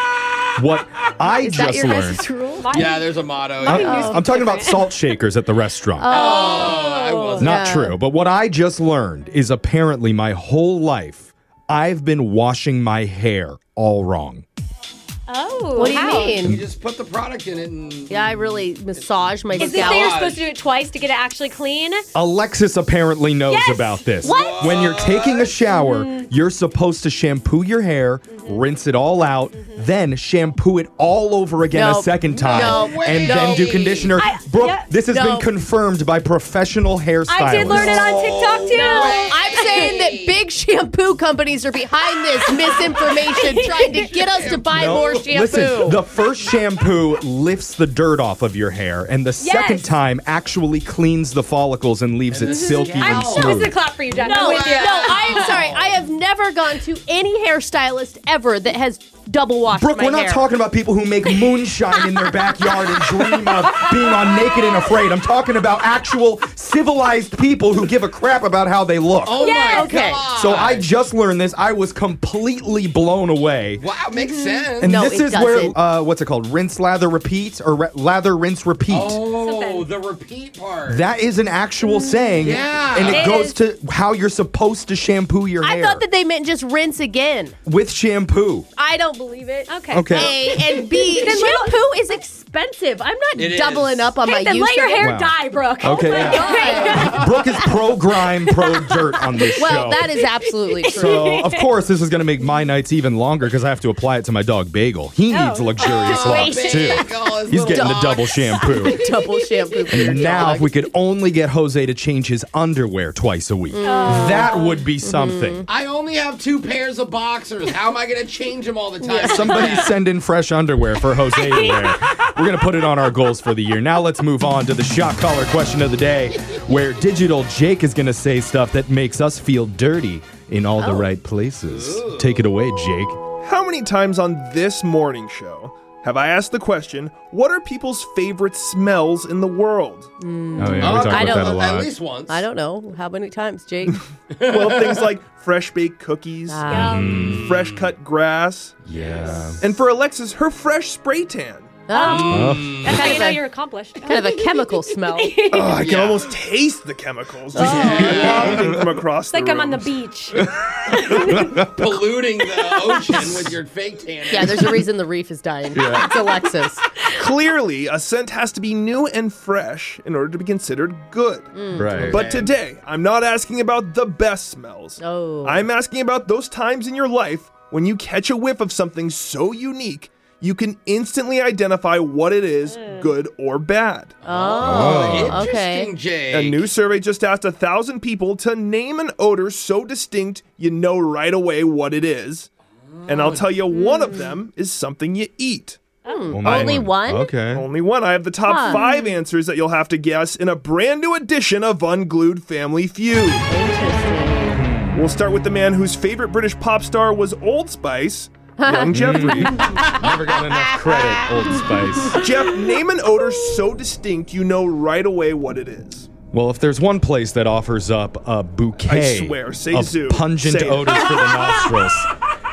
what I Is that just your learned. guys' rule? My- Yeah, there's a motto. I'm, Oh. yeah. I'm talking about salt shakers at the restaurant. Oh, I wasn't. Not Yeah. true. But what I just learned is apparently my whole life I've been washing my hair all wrong. Oh. What do you how? You mean? just put the product in it and. Yeah, I really massage my Is this that scalp. you're Gosh. supposed to do it twice to get it actually clean? Alexis apparently knows Yes! about this. What? Mm-hmm. When you're taking a shower, you're supposed to shampoo your hair, rinse it all out, Mm-hmm. then shampoo it all over again a Nope. second time, No and way. then do No. conditioner. I- Brooke, yeah. this has been Nope. confirmed by professional hairstylists. I did learn it on TikTok too. I'm saying that big shampoo companies are behind this misinformation, trying to get us to buy No. more shampoo. Listen, the first shampoo lifts the dirt off of your hair, and the second time actually cleans the follicles and leaves it Mm-hmm. silky I'm and so this is a smooth. clap for you, Jack. No, I'm no, with you. I am sorry. I have never gone to any hairstylist ever that has double washed Brooke, my we're not hair. talking about people who make moonshine in their backyard and dream of being on Naked and Afraid. I'm talking about actual civilized people who give a crap about how they look. Oh Yes. my Okay. god. so I just learned this. I was completely blown away. Wow, makes Mm-hmm. sense. And No, this it is where, doesn't. uh, what's it called? Rinse, lather, repeat, or ra- lather, rinse, repeat. oh, the repeat part. That is an actual saying. Yeah. And it, It goes is. to how you're supposed to shampoo your I hair thought that they meant just rinse again. with shampoo. I don't believe it. Okay. Okay. A and B. Then let- shampoo is expensive. I'm not It doubling is. up on Hey, my then use let your of it. hair Wow. die, Oh Brooke. Okay. yeah. Brooke is pro grime, pro dirt on this Well, show. that is absolutely true. So, of course, this is going to make my nights even longer because I have to apply it to my dog Bagel. He Oh. needs luxurious Oh, locks, Big, too. all his He's little getting the dogs. double shampoo. Double shampoo. for your now, dog. if we could only get Jose to change his underwear twice a week, Oh. that would be something. I only have two pairs of boxers. How am I going to change them all the time? Somebody send in fresh underwear for Jose to wear. We're going to put it on our goals for the year. Now let's move on to the shock collar question of the day, where digital Jake is going to say stuff that makes us feel dirty in all Oh. the right places. Take it away, Jake. Oh, How many times on this morning show have I asked the question, what are people's favorite smells in the world? Oh, yeah, we talk Mm. I about don't- that a At lot. least once. I don't know how many times, Jake. well, things like fresh baked cookies, Um, fresh cut grass, Yeah. and for Alexis, her fresh spray tan. Um, Oh. that's how you Kind know of a- you're accomplished. kind of a chemical smell. Oh, I can Yeah. almost taste the chemicals just wafting from across It's like the I'm on the room. beach. Polluting the ocean with your fake tan. Yeah, there's a reason the reef is dying. It's Alexis. Clearly, a scent has to be new and fresh in order to be considered good. Mm. Right. But today, I'm not asking about the best smells. Oh. I'm asking about those times in your life when you catch a whiff of something so unique, you can instantly identify what it is, good or bad. Oh, okay. Interesting, Jay. A new survey just asked a thousand people to name an odor so distinct you know right away what it is. And I'll tell you, one of them is something you eat. oh, Well, my- Only one? Okay. Only one. I have the top Huh. five answers that you'll have to guess in a brand new edition of Unglued Family Feud. Interesting. We'll start with the man whose favorite British pop star was Old Spice, Young Jeffrey. Never got enough credit, Old Spice. Jeff, name an odor so distinct you know right away what it is. Well, if there's one place that offers up a bouquet I swear, say of zoo. pungent Say it. odors for the nostrils,